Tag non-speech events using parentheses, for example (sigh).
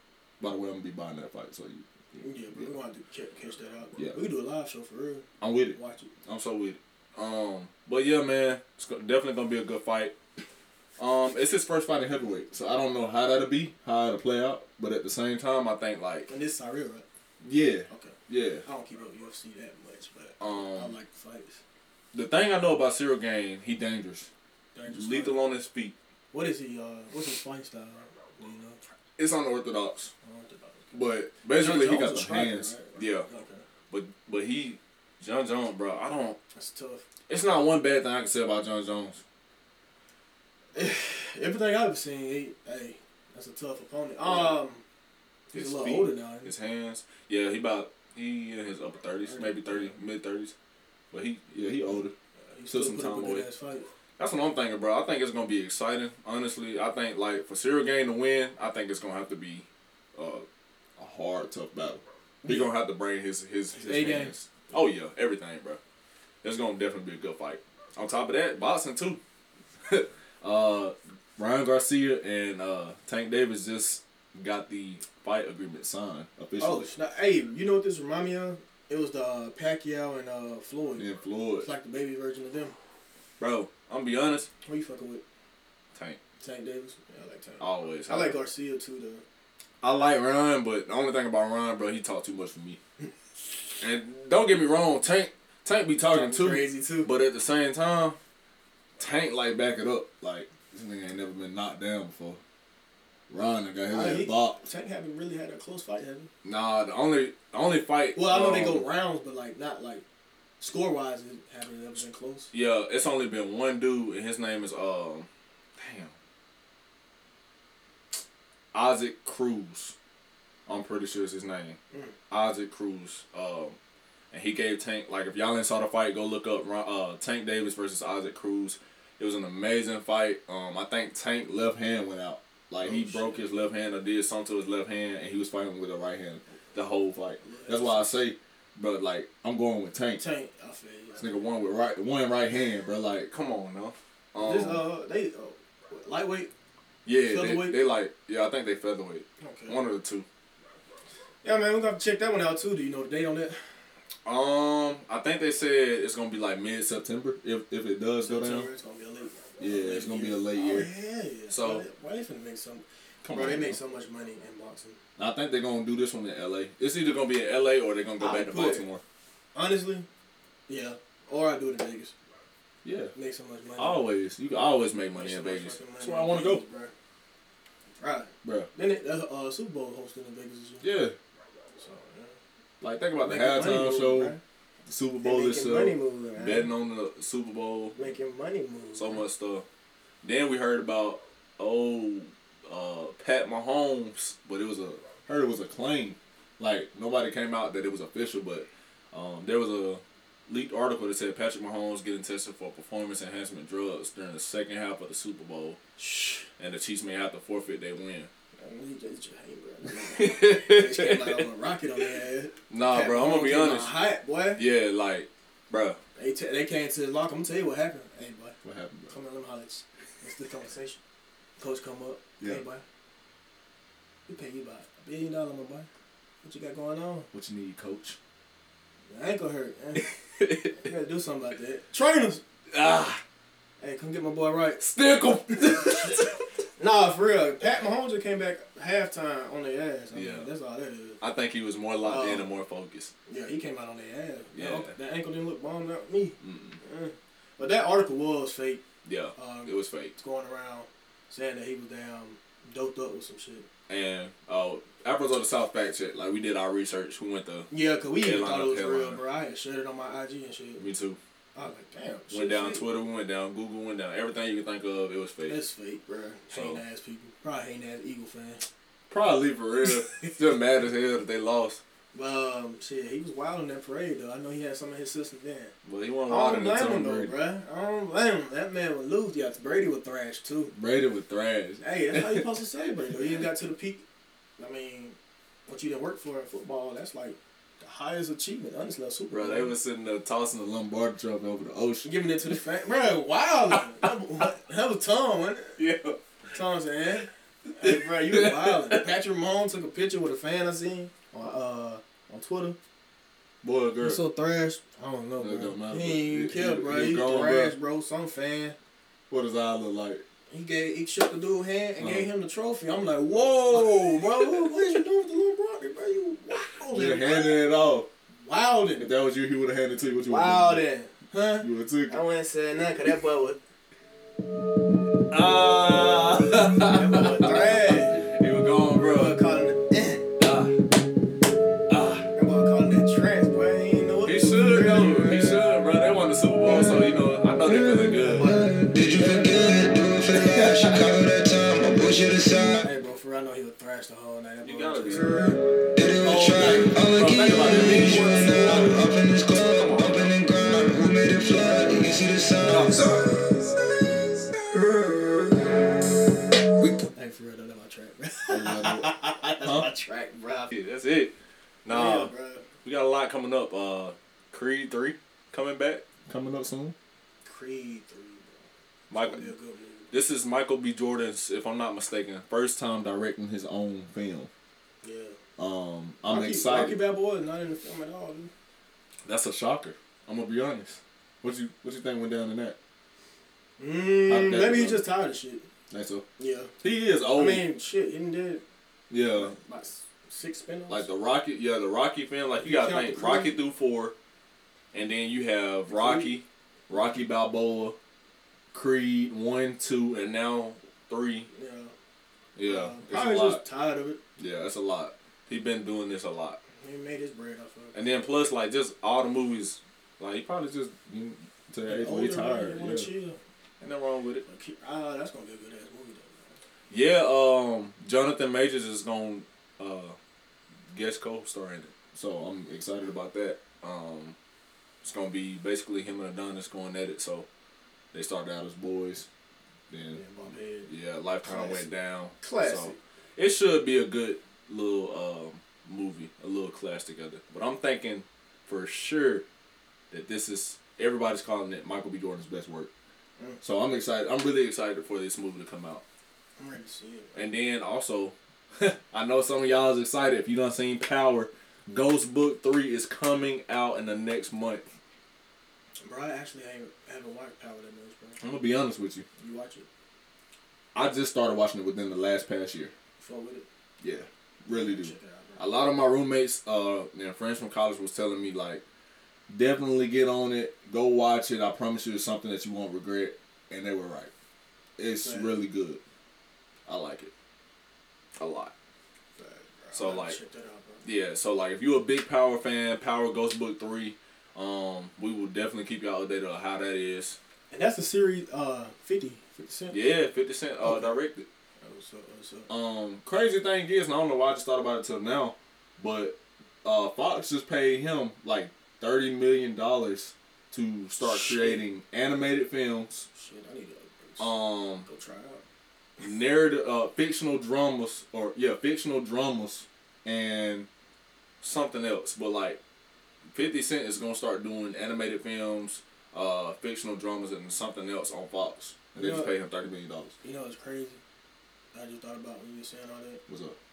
By the way, I'm gonna be buying that fight, so you, Yeah, but we're gonna have to ca- catch that out. Yeah. We can do a live show for real. I'm with it. Watch it. I'm so with it. Um, but yeah, man, it's go- definitely gonna be a good fight. Um, it's his first fight in heavyweight, so I don't know how that'll be, how it'll play out. But at the same time, I think like And this is Cyril, right? yeah, Okay. yeah. I don't keep up with UFC that much, but I Um, like the fights. the thing I know about Cyril Game, he dangerous, Dangerous lethal fight. on his feet. What is he? Uh, what's his fighting style? Do you know? It's unorthodox, I don't know. but basically John he got Jones the a striker, hands. right? Yeah, Okay. but but he, John Jones, bro. I don't. That's tough. (laughs) It's not one bad thing I can say about John Jones. Everything I've seen, he, hey, that's a tough opponent. Um, he's His a little feet, older now. His hands, yeah, he about he in his upper thirties, maybe thirty, mid thirties, but he yeah he older. He took still some put up time a good away. ass fight. That's what I'm thinking, bro. I think it's gonna be exciting. Honestly, I think like for Cyril Gain to win, I think it's gonna have to be uh, a hard, tough battle. He gonna have to bring his his his A game. hands. Oh yeah, everything, bro. It's gonna definitely be a good fight. On top of that, boxing too. (laughs) uh, Ryan Garcia and uh, Tank Davis just got the fight agreement signed Oh, officially. snap. hey, you know what this remind me of? It was the uh, Pacquiao and uh, Floyd. and Floyd, It's like the baby version of them. bro. I'm gonna be honest. Who you fucking with? Tank Tank Davis. Yeah, I like Tank. always. I like Garcia too, though. I like Ron, but the only thing about Ron, bro, he talk too much for me. and don't get me wrong, Tank Tank be talking He's too, crazy too. but at the same time, Tank like back it up. Like this nigga ain't never been knocked down before. Ron done got his Nah, ass he- bopped. Tank haven't really had a close fight, have he? Nah, the only the only fight. Well, I know they um, go rounds, but like not like score wise, it haven't ever been close. Yeah, it's only been one dude, and his name is um, damn, Isaac Cruz. I'm pretty sure is his name, Mm. Isaac Cruz. Um, and he gave Tank like if y'all ain't saw the fight, go look up Ron- uh Tank Davis versus Isaac Cruz. It was an amazing fight. Um, I think Tank left hand went out. Like he Oh, shit. broke his left hand or did something to his left hand, and he was fighting with a right hand the whole fight. That's why I say, bro, like I'm going with Tank. Tank, I feel you. This nigga one with right one right hand, bro. Like, come on now. Um, This, uh, they uh, what, lightweight. yeah, they, featherweight? they like yeah, I think they featherweight. Okay. One of the two. Yeah, man, we're gonna have to check that one out too. Do you know the date on that? Um, I I think they said it's gonna be like mid September if if it does go down. September, it's gonna be a late. Yeah, it's gonna be a late oh, year. Yeah, yeah. So- why, they- why they finna make some? Come bro, on, they bro. make so much money in boxing. I think they're gonna do this one in LA. It's either gonna be in LA or they're gonna go I back to would put it. Baltimore. Honestly, yeah. Or I do it in Vegas. Yeah, Make so much money. always you can always make money Make so in much Vegas. fucking money That's where I in want to go, Vegas, bro. Right. bro. Then it, uh, uh, Super Bowl hosted in Vegas as well. Yeah, So, yeah. like think about the Making money halftime move, show, bro. the Super They Bowl making money itself, move, right? betting on the Super Bowl, Making money move. so much stuff. Then we heard about oh uh, Pat Mahomes, but it was a heard it was a claim. Like nobody came out that it was official, but um, there was a leaked article that said Patrick Mahomes getting tested for performance enhancement drugs during the second half of the Super Bowl, Shh. and the Chiefs may have to forfeit their win. (laughs) I mean, you just you hate, bro. They came (laughs) out on a rocket on their head. nah, bro, I'm gonna be Came out honest. Hot boy. Yeah, like, bro, They t- they came to the locker. I'm gonna tell you what happened. Hey boy, what happened, bro? come on, them hollers. It's the conversation. Coach come up. Yeah. Hey boy, we pay you about a billion dollars, my boy. What you got going on? What you need, coach? My ankle hurt. Man. you gotta do something about that. Trainers. (laughs) ah, Hey, come get my boy right. stickle. (laughs) Nah, for real. Pat Mahomes just came back halftime on their ass. I Yeah. Mean, that's all that is. I think he was more locked in Oh. and more focused. Yeah, he came out on their ass. Yeah. That, uncle- that ankle didn't look bombed out to me. Mm-mm. Eh. But that article was fake. Yeah, Um, it was fake. it's going around saying that he was down, doped up with some shit. And uh, Apples on the South fact check. Like we did our research. We went to Yeah, cause we even Carolina, thought it was real, Carolina. bro. I had shared it on my IG and shit. me too. I was like, damn. shit, Went down fake. Twitter. We went down Google. Went down everything you can think of. It was fake. That's fake, bro. So- Hating ass people. Probably hating ass Eagle fan. Probably for (laughs) real. Just mad as hell that they lost. But um, shit, he was wild in that parade though. I know he had some of his sisters there. But he wasn't I wilder don't than blame Tom him though, Brady. bro. I don't blame him. That man would lose. Yeah, Brady would thrash too. Brady was trash. Hey, that's how you supposed to celebrate. Though. You done got to the peak. I mean, what you didn't work for in football, that's like the highest achievement. Honestly, a Super Bro, Bowl. they was sitting there tossing the Lombardi trophy over the ocean. (laughs) giving it to the fan. Bro, wild. that that was Tom, wasn't it? Yeah. Tom said, eh? hey, bro, you wild. Patrick Mahomes took a picture with a fan I seen on, uh, on Twitter. Boy, or girl. He's so thrashed. I don't know, That bro. don't matter, He ain't even but he- care, he- bro. he He grown, thrashed, bro. Some fan. what does I look like? He gave he shook the dude hand and Uh-huh. gave him the trophy. I'm like, whoa, Oh, bro, what, what you doing with the little broccoli, bro? You (laughs) You wildin', handed it off. If wildin', that was you, he would have handed it to you. What you would've wildin', huh? done. You would have took it. wouldn't say nothing because that boy was Ah. (laughs) (laughs) was trash. he was That boy gone, bro. called him the Ah. Ah. that boy called him that trash, bro. He ain't know what He should, though. He should, bro. They won the Super Bowl, so, you know, I know they're feeling good. Did you forget? Do it for life. Chicago that time. I push it aside. Hey, bro, for real, I know he was thrashed the whole night. That You boy gotta was be. trash. Did it with try. I'ma Bro, give think you about it. a reason. He was Now wild. Up in this club, up in the ground. Who made it fly? You can see the signs. Hey, for real, though, that my track, bro. That's Huh? my (laughs) track, bro. Yeah, (laughs) That's it. Nah, Yeah, bro. we got a lot coming up. Uh, Creed 3 coming back. Coming up soon. Creed 3, bro. Michael, That'd be a good movie. this is Michael B. Jordan's, if I'm not mistaken, first time directing his own film. Yeah. Um, I'm Rocky, Rocky excited. Balboa is not in the film at all, dude. That's a shocker. I'm gonna be honest. What you what you think went down in that? Mm, that maybe is he's a- just tired of shit. Like so. Yeah. He is old. I mean, shit, he done did yeah. like s- six spin-offs. Like the Rocky, yeah, the Rocky film. Like you, You gotta count think the Rocky Creed. through four, and then you have Rocky, Rocky Balboa, Creed one, two, and now three. yeah. Yeah, Uh, it's a probably lot. just tired of it. Yeah, that's a lot. He been doing this a lot, He made his bread off of it. and then plus like just all the movies, like he probably just you, to the age where he Older, man, tired. he Yeah. wanna chill. Ain't nothing wrong with it. But keep, ah, that's gonna be a good ass movie though. Yeah, um, Jonathan Majors is going to uh, guest co-star in it, so I'm excited about that. Um, it's gonna be basically him and Adonis going at it. So they started out as boys, then Man, bump head. yeah, Lifetime went Classic. down. So Classic. it should be a good little um, movie, a little clash together. But I'm thinking for sure that this is everybody's calling it Michael B. Jordan's best work. Mm. So I'm excited. I'm really excited for this movie to come out. I'm ready to see it. And then also, (laughs) I know some of y'all is excited. If you done seen Power, Ghost Book 3 is coming out in the next month. Bro, I actually ain't haven't watched Power that much, bro. I'm gonna be honest with you. You watch it? I just started watching it within the last past year. Fuck with it. Yeah, really do. Check it out, A lot of my roommates uh, and friends from college was telling me like, definitely get on it, go watch it. I promise you, it's something that you won't regret, and they were right. It's Right. really good. I like it a lot. bro. Fuck, bro. So, I'm gonna like- check that out, bro. Yeah, so like if you're a big Power fan, Power Ghost Book three, um, we will definitely keep y'all updated on how that is. And that's the series uh 50, 50 cent. Yeah, Fifty Cent uh, directed. Oh, what's up, what's up? Um, crazy thing is, and I don't know why I just thought about it till now, but uh, Fox just paid him like thirty million dollars to start Shit. creating animated films, Shit, I need to uh, um, go try it out. narrative, uh, fictional dramas, or yeah, fictional dramas, and something else. But like, Fifty Cent is gonna start doing animated films, uh, fictional dramas, and something else on Fox. And they just Yeah. paid him thirty million dollars. You know, it's crazy. I just thought about when you were saying all that. What's up?